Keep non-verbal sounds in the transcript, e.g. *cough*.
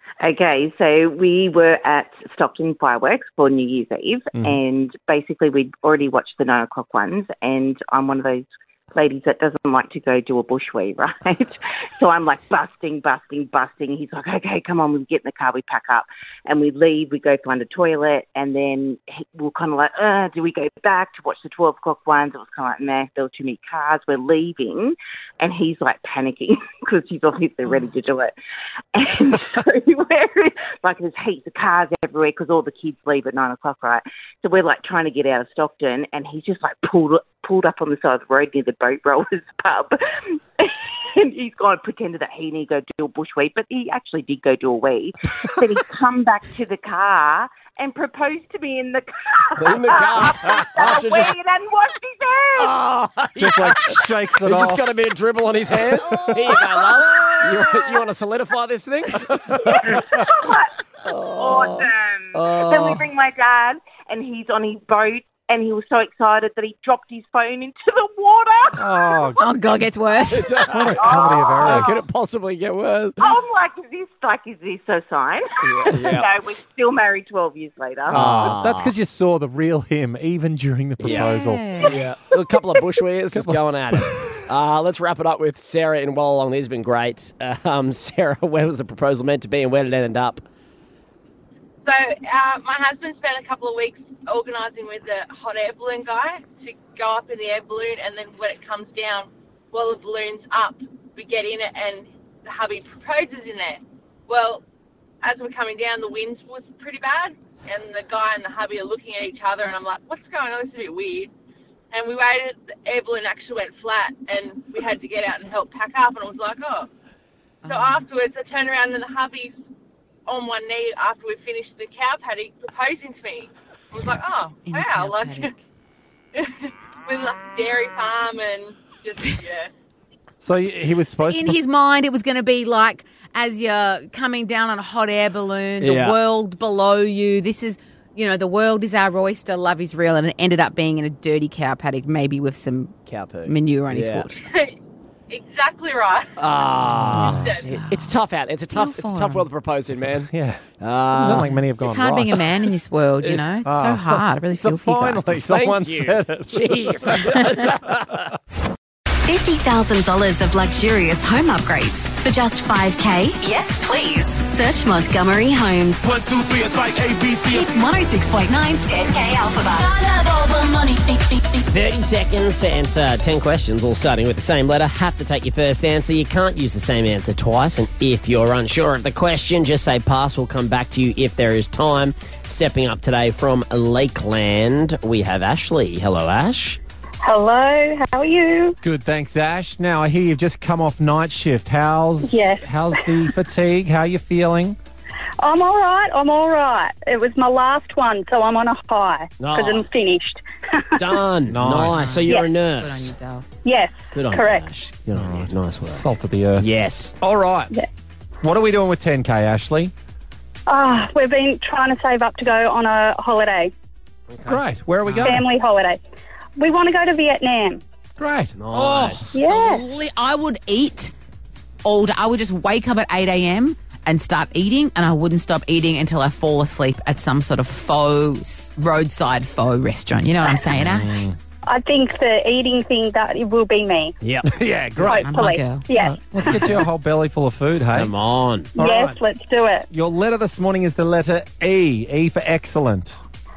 Okay, so we were at Stockton Fireworks for New Year's Eve, Mhm. and basically we'd already watched the nine o'clock ones, and I'm one of those ladies that doesn't like to go do a bushwee, *laughs* right? so I'm like busting, busting, busting. He's like, okay, come on, we get in the car, we pack up, and we leave, we go find a toilet, and then he- we're kind of like, uh, do we go back to watch the 12 o'clock ones? It was kind of like, nah, there were too many cars, we're leaving, and he's like panicking *laughs* because he's obviously ready to do it. And so we're like, there's heaps of cars everywhere because all the kids leave at nine o'clock, right? So we're like trying to get out of Stockton, and he's just like pulled pulled up on the side of the road near the boat rollers *laughs* pub, and he's gone pretended that he needed to go do a bush wee, but he actually did go do a *laughs* wee. but he's come back to the car and proposed to me in the car. In *laughs* the car. Oh, After a wee and washed his hands. Just *laughs* like shakes it He's off. just got a bit of dribble on his hands. *laughs* Here you go, love. You, you want to solidify this *laughs* thing? *laughs* awesome. Oh. Then we bring my dad, and he's on his boat, and he was so excited that he dropped his phone into the water. Oh, Oh, God, gets worse. What a comedy of errors. Could it possibly get worse? I'm like, is this like, is this a sign? *laughs* Yeah, yeah. no, we're still married 12 years later. Ah, That's because you saw the real him even during the proposal. Yeah. *laughs* A couple of bushwears just going at *laughs* it. Uh, let's wrap it up with Sarah in Wollongong. This has been great. *laughs* Um, Sarah, where was the proposal meant to be and where did it end up? So uh, my husband spent a couple of weeks organising with the hot air balloon guy to go up in the air balloon, and then when it comes down, while the balloon's up, we get in it, and the hubby proposes in there. Well, as we're coming down, the wind was pretty bad, and the guy and the hubby are looking at each other, and I'm like, "What's going on? This is a bit weird." And we waited. The air balloon actually went flat, and we had to get out and help pack up. And I was like, "Oh." So afterwards, I turned around and the hubby's on one knee after we finished the cow paddock proposing to me. I was like, oh, wow, like with like dairy farm and just, yeah. So y- he was supposed in to. his mind, it was going to be like as you're coming down on a hot air balloon, the Yeah. world below you. This is, you know, the world is our oyster, love is real, and it ended up being in a dirty cow paddock, maybe with some cow poo manure on his Yeah. foot. exactly right. Ah, Missed it. it's tough out. It's a tough, it's a tough world to propose in, man. Yeah, uh, Doesn't like many have It's gone hard right. being a man in this world, you know. It's so Ah. hard. I *laughs* really feel for you guys. Finally, someone said *laughs* it. *laughs* Jeez. $50,000 of luxurious home upgrades for just 5K? Yes, please. Search Montgomery Homes. 1, 2, 3, it's like ABC. Hit 106.9 10K Alphabet. 30 seconds to answer 10 questions, all starting with the same letter. Have to take your first answer. You can't use the same answer twice. And if you're unsure of the question, just say pass. We'll come back to you if there is time. Stepping up today from Lakeland, we have Ashley. Hello, Ash. Hello, how are you? Good, thanks, Ash. Now I hear you've just come off night shift. How's Yes. How's *laughs* the fatigue? How you feeling? I'm all right. I'm all right. It was my last one, so I'm on a high because Nice. I'm finished. Oh. *laughs* Done. *laughs* Nice. So you're a Yes. nurse. Yes, Good on you, correct. Good on you. Nice work. Oh, Salt of the earth. Yes. All right. What are we doing with 10k, Ashley? Ah, we've been trying to save up to go on a holiday, Great. Where are we going? family holiday. We want to go to Vietnam. Great. Oh, deli- I would eat all day. I would just wake up at 8 a.m. and start eating, and I wouldn't stop eating until I fall asleep at some sort of faux roadside faux restaurant. You know what I'm saying, Ash? Mm. I think the eating thing that it will be me. Yep. *laughs* yeah. Great. Hopefully, yes, Let's get you a whole belly full of food. Hey. Come on. yes. Let's do it. Your letter this morning is the letter E. E for excellent.